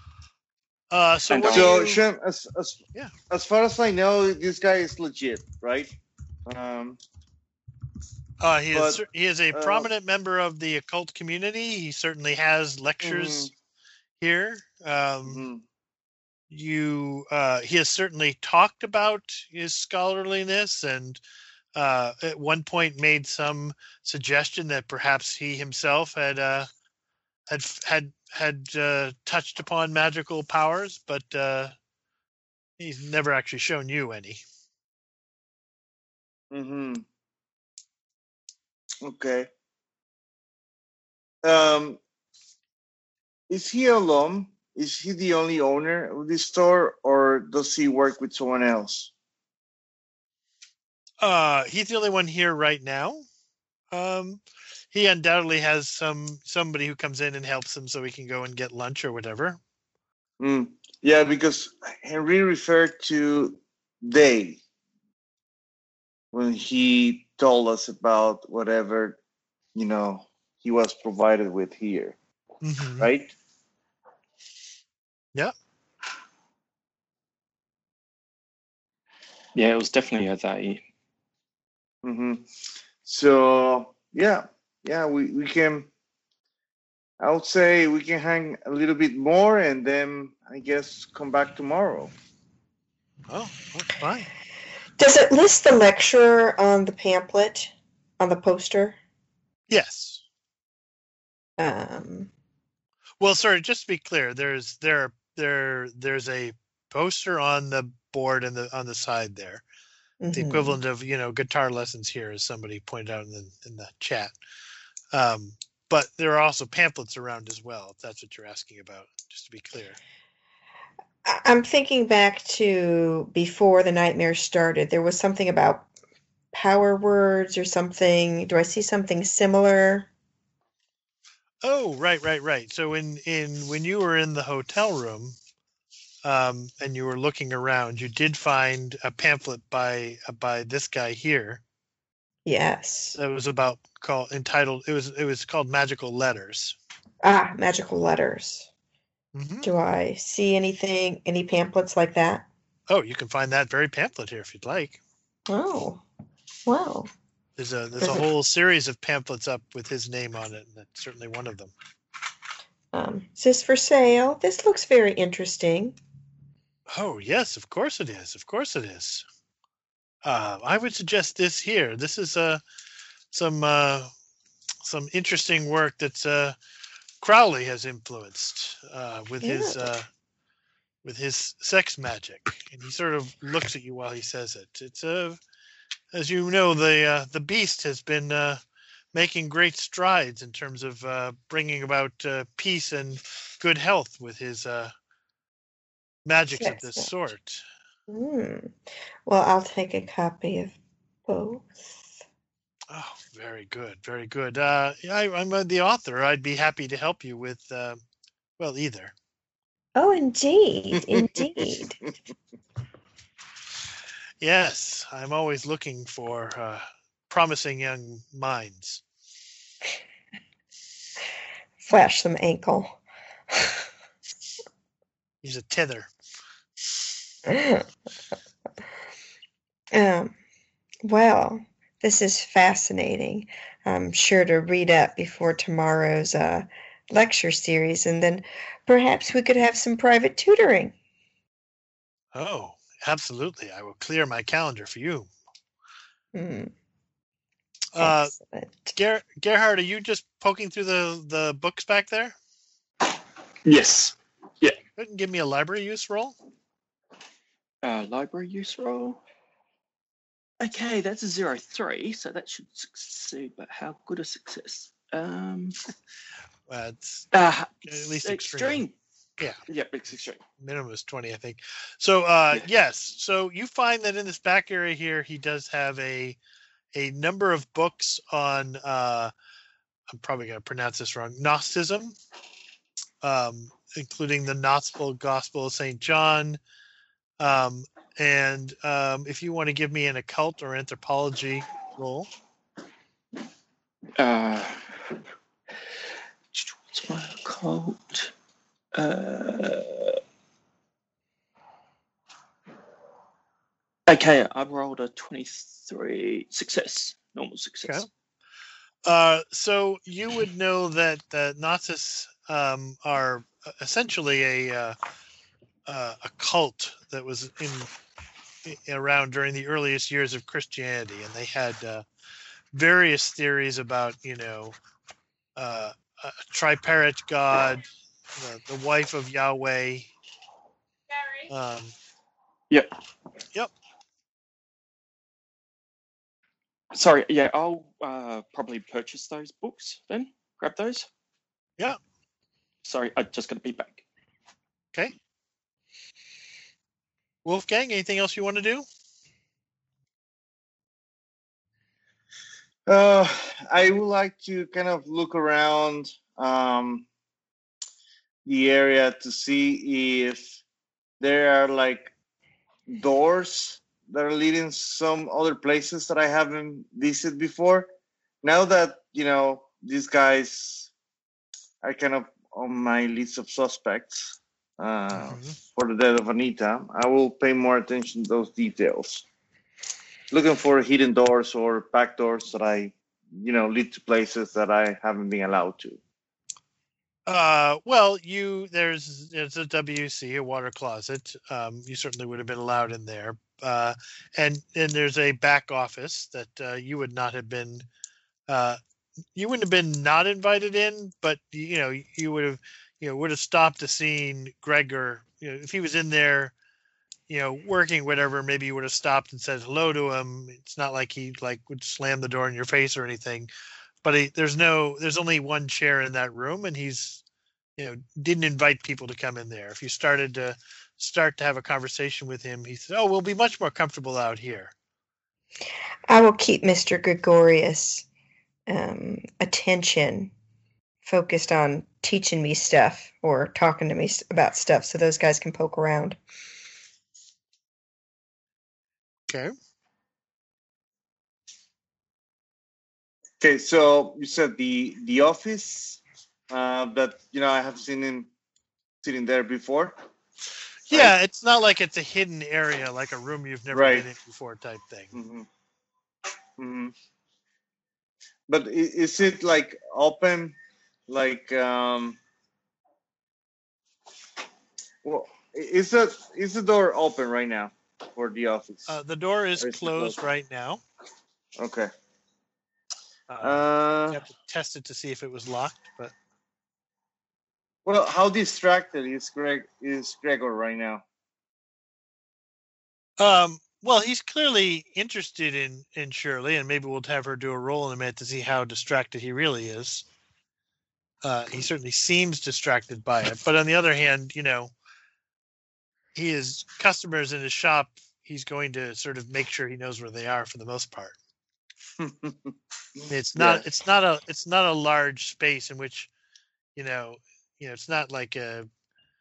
Uh, so And what I'll- do So, you- Shem, as as Yeah. as far as I know, this guy is legit, right? Um, Uh, he is But, cer- he is a uh, prominent member of the occult community. He certainly has lectures here. Um, mhm. you uh, he has certainly talked about his scholarliness and uh, at one point made some suggestion that perhaps he himself had uh, had had had uh, touched upon magical powers, but uh, he's never actually shown you any. Mm-hmm. Okay. Um, is he alone? Is he the only owner of this store, or does he work with someone else? Uh, he's the only one here right now. Um, he undoubtedly has some somebody who comes in and helps him, so he can go and get lunch or whatever. Mm. Yeah, because Henry referred to they when he told us about whatever you know he was provided with here, Mhm. right? Yeah. Yeah, it was definitely a they. Hmm So yeah, yeah, we, we can. I would say we can hang a little bit more, and then I guess come back tomorrow. Oh, fine. Does it list the lecture on the pamphlet, on the poster? Yes. Um, Well, sorry, just to be clear, there's there there there's a poster on the board and the on the side there. The mhm. equivalent of you know guitar lessons here, as somebody pointed out in the in the chat. Um, but there are also pamphlets around as well. If that's what you're asking about, just to be clear. I'm thinking back to before the nightmare started. There was something about power words or something? Do I see something similar? Oh, right, right, right. So in in when you were in the hotel room, um, and you were looking around, you did find a pamphlet by uh, by this guy here Yes. that was about called entitled. It was it was called Magical Letters. Ah, magical letters. hmm Do I see anything, any pamphlets like that? Oh, you can find that very pamphlet here if you'd like. Oh, wow. There's a there's a whole series of pamphlets up with his name on it, and that's certainly one of them. Um, is this for sale? This looks very interesting. Oh yes, of course it is. Of course it is. Uh, I would suggest this here. This is uh, some uh, some interesting work that uh, Crowley has influenced uh, with his Yeah. uh, with his sex magic, and he sort of looks at you while he says it. It's uh, as you know, the uh, the beast has been uh, making great strides in terms of uh, bringing about uh, peace and good health with his uh, magics of this sort. Hmm. Well, I'll take a copy of both. Oh, very good, very good. Uh, I, I'm uh, the author. I'd be happy to help you with, uh, well, either. Oh, indeed, indeed. Yes, I'm always looking for uh, promising young minds. Flash some ankle. He's a tether. um, well, this is fascinating. I'm sure to read up before tomorrow's uh, lecture series, and then perhaps we could have some private tutoring. Oh, absolutely. I will clear my calendar for you. Hmm, Uh. Ger- Gerhard, are you just poking through the, the books back there? Yes. Couldn't give me a library use roll? Uh, library use roll. Okay, that's a zero three, so that should succeed. But how good a success? Um, Uh, it's uh, At least extreme. extreme. Yeah. Yep, it's extreme. minimum is 20 i think so uh Yeah. yes so you find that in this back area here he does have a a number of books on uh i'm probably going to pronounce this wrong gnosticism um including the gospel gospel of st john um and um if you want to give me an occult or anthropology roll Uh, what's my occult? Uh, okay, I rolled a twenty-three success, normal success. Uh, so you would know that the Nazis um, are essentially a uh, uh, a cult that was in around during the earliest years of Christianity, and they had uh, various theories about you know uh, a tripartite God, the, the wife of Yahweh. Um, yep. Yep. Sorry, yeah, I'll uh, probably purchase those books then. Grab those. Yeah. Sorry, I just got to be back. okay. Wolfgang, anything else you want to do? Uh, I would like to kind of look around um, the area to see if there are like doors that are leading some other places that I haven't visited before. Now that you know these guys are kind of on my list of suspects uh, Mhm. for the death of Anita, I will pay more attention to those details looking for hidden doors or back doors that I, you know, lead to places that I haven't been allowed to. Uh, well, you there's there's a WC, a water closet. Um, you certainly would have been allowed in there. Uh, and and there's a back office that uh, you would not have been. Uh, you wouldn't have been not invited in, but you know you would have you know would have stopped to seen Gregor. You know if he was in there, you know working whatever, maybe you would have stopped and said hello to him. It's not like he like would slam the door in your face or anything but he, there's no there's only one chair in that room and he's you know didn't invite people to come in there if you started to start to have a conversation with him he said oh we'll be much more comfortable out here I will keep Mr. Gregorius' um, attention focused on teaching me stuff or talking to me about stuff so those guys can poke around. Okay. Okay, so you said the the office uh, that you know I have seen him sitting there before. Yeah, it's not like it's a hidden area, like a room you've never Right. been in before type thing. hmm hmm But is it like open, like um? Well, is the is the door open right now for the office? Uh, the door is is closed closed? right now. okay. Uh, Uh, have to test it to see if it was locked, but well, how distracted is Greg is Gregor right now? um, well, he's clearly interested in in Shirley, and maybe we'll have her do a role in a minute to see how distracted he really is. Uh, he certainly seems distracted by it, but on the other hand, you know, he has customers in his shop. He's going to sort of make sure he knows where they are for the most part. It's not Yeah. it's not a it's not a large space in which, you know, you know, it's not like a